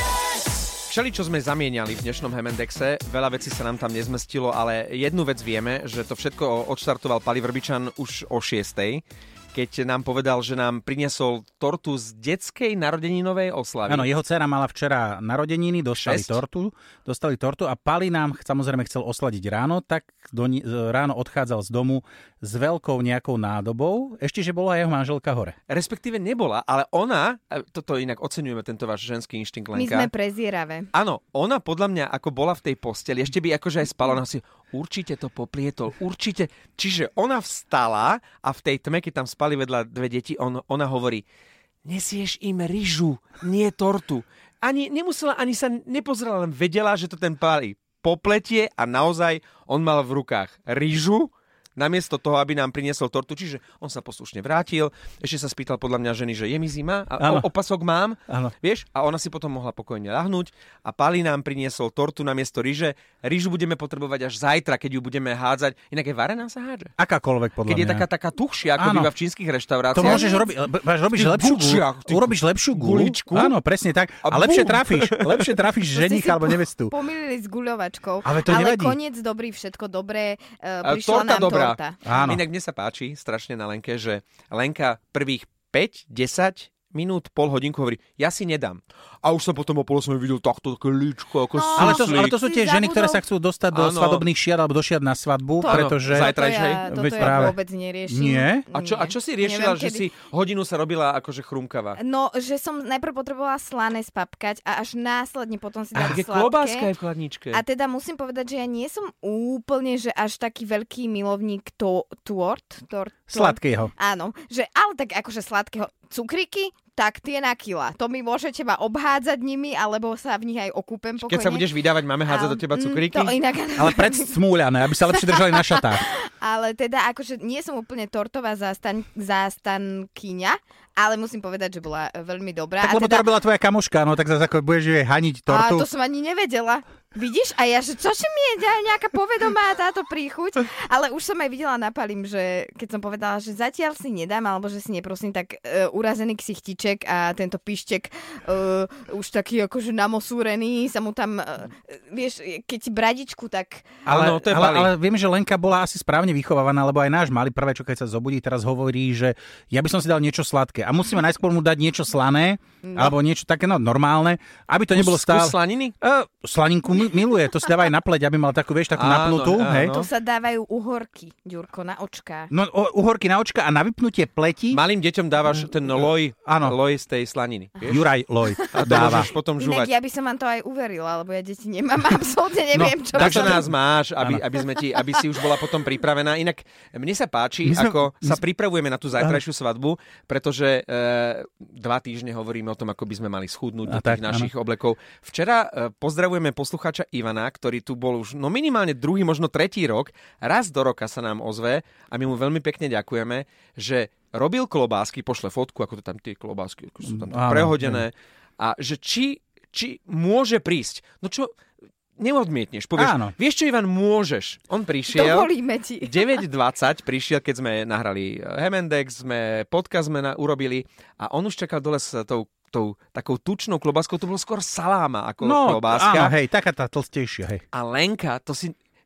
Všeli, čo sme zamieniali v dnešnom Hemendexe, veľa vecí sa nám tam nezmestilo, ale jednu vec vieme, že to všetko odštartoval Pali Vrbičan už o 6 keď nám povedal, že nám priniesol tortu z detskej narodeninovej oslavy. Áno, jeho dcera mala včera narodeniny, dostali Šesť? tortu, dostali tortu a Pali nám ch- samozrejme chcel osladiť ráno, tak do, ni- ráno odchádzal z domu s veľkou nejakou nádobou, ešte že bola jeho manželka hore. Respektíve nebola, ale ona, e, toto inak oceňujeme, tento váš ženský inštinkt My Lenka. sme prezieravé. Áno, ona podľa mňa, ako bola v tej posteli, ešte by akože aj spala, ona si určite to poplietol, určite. Čiže ona vstala a v tej tme, keď tam spali vedľa dve deti, on, ona hovorí, nesieš im ryžu, nie tortu. Ani nemusela, ani sa nepozrela, len vedela, že to ten pálí popletie a naozaj on mal v rukách ryžu, namiesto toho, aby nám priniesol tortu. Čiže on sa poslušne vrátil, ešte sa spýtal podľa mňa ženy, že je mi zima a Áno. o, opasok mám. Áno. Vieš, a ona si potom mohla pokojne ľahnúť a Pali nám priniesol tortu na miesto ryže. Rýžu budeme potrebovať až zajtra, keď ju budeme hádzať. Inak je varená sa hádže. Akákoľvek podľa Keď je mňa. taká, taká tuchšia, ako Áno. býva v čínskych to reštauráciách. môžeš robiť, máš, robíš Ty lepšiu gučiach, ty- gulu, urobíš lepšiu gulu, guličku? áno, presne tak, a, A lepšie bum. trafíš, lepšie trafíš To ste si ženicha alebo po- nevestu. Pomýlili s guľovačkou. Ale to nevadí. koniec dobrý, všetko dobré. A Uh, prišla nám torta. Áno. Inak mne sa páči strašne na Lenke, že Lenka prvých 5, 10 minút, pol hodinku hovorí, ja si nedám. A už som potom o pol som videl takto také líčko, ako No. Ale to, ale to sú Si tie ženy, ktoré sa zabudol- chcú dostať do Áno. svadobných šiat alebo do šiat na svadbu, To- pretože... Áno, zajtra Toto Trajš, hej? ja, toto Veď ja práve. vôbec neriešim. Nie? A čo, a čo si riešila, Neviem, že kedy. si hodinu sa robila akože chrumkava? No, že som najprv potrebovala slané spapkať a až následne potom si dať Tak je sladké. klobáska aj v chladničke. A teda musím povedať, že ja nie som úplne, že až taký veľký milovník to, tort, tort, tort. Sladkého. Áno, že ale tak akože sladkého cukriky, tak tie na kila. To mi môžete ma obhádzať nimi, alebo sa v nich aj okúpem pokojne. Keď sa budeš vydávať, máme hádzať do teba Mm, cukríky? To inak, Ale pred smúľané, aby sa lepšie držali na šatách. ale teda akože nie som úplne tortová zástan, zástankyňa, ale musím povedať, že bola e, veľmi dobrá. Tak a lebo teda, to robila tvoja kamoška, no tak zase ako budeš jej haniť a tortu. to som ani nevedela. Vidíš? A ja, že čo si mi je nejaká povedomá táto príchuť? Ale už som aj videla na Palim, že keď som povedala, že zatiaľ si nedám, alebo že si neprosím, tak e, urazený ksichtiček a tento pištek e, už taký akože namosúrený, sa mu tam, e, vieš, keď ti bradičku, tak Ale, Áno, to je ale, Bali. ale viem, že Lenka bola asi správne vychovávaná, lebo aj náš malý prvé, čo keď sa zobudí, teraz hovorí, že ja by som si dal niečo sladké. A musíme najskôr mu dať niečo slané, alebo niečo také no, normálne, aby to nebolo Kus- kus stále... slaniny? Uh, slaninku mi- miluje, to si dáva aj na pleť, aby mal takú, vieš, takú Áno, napnutú, áno. hej. to sa dávajú uhorky, Ďurko, na očkách. No, o- uhorky na očka a na vypnutie pleti Malým deťom dávaš ten loj, Mm. áno. loj z tej slaniny. Vieš? Juraj Loj A to dáva. môžeš potom Inak žuvať. ja by som vám to aj uverila, lebo ja deti nemám, absolútne neviem, čo Tak by to som... nás máš, aby, aby, sme ti, aby si už bola potom pripravená. Inak mne sa páči, My sme- ako my sa sme- pripravujeme na tú zajtrajšiu svadbu, pretože e, dva týždne hovoríme o tom, ako by sme mali schudnúť do A tých tak, áno. našich oblekov. Včera e, pozdravujeme poslucháča Ivana, ktorý tu bol už no minimálne druhý, možno tretí rok. Raz do roka sa nám ozve a my mu veľmi pekne ďakujeme, že robil klobásky, pošle fotku, ako to tam tie klobásky ako sú tam tak Áno, prehodené. A že či, či môže prísť. No čo, neodmietneš. Povieš, Áno. vieš čo, Ivan, môžeš. On prišiel. Dovolíme ti. 9.20 prišiel, keď sme nahrali e, Hemendex, sme podcast sme na, urobili a on už čakal dole s tou, tou takou tučnou klobáskou, to bolo skôr saláma ako No, áno, klobáska. hej, taká tá tlstejšia, hej. A Lenka, to si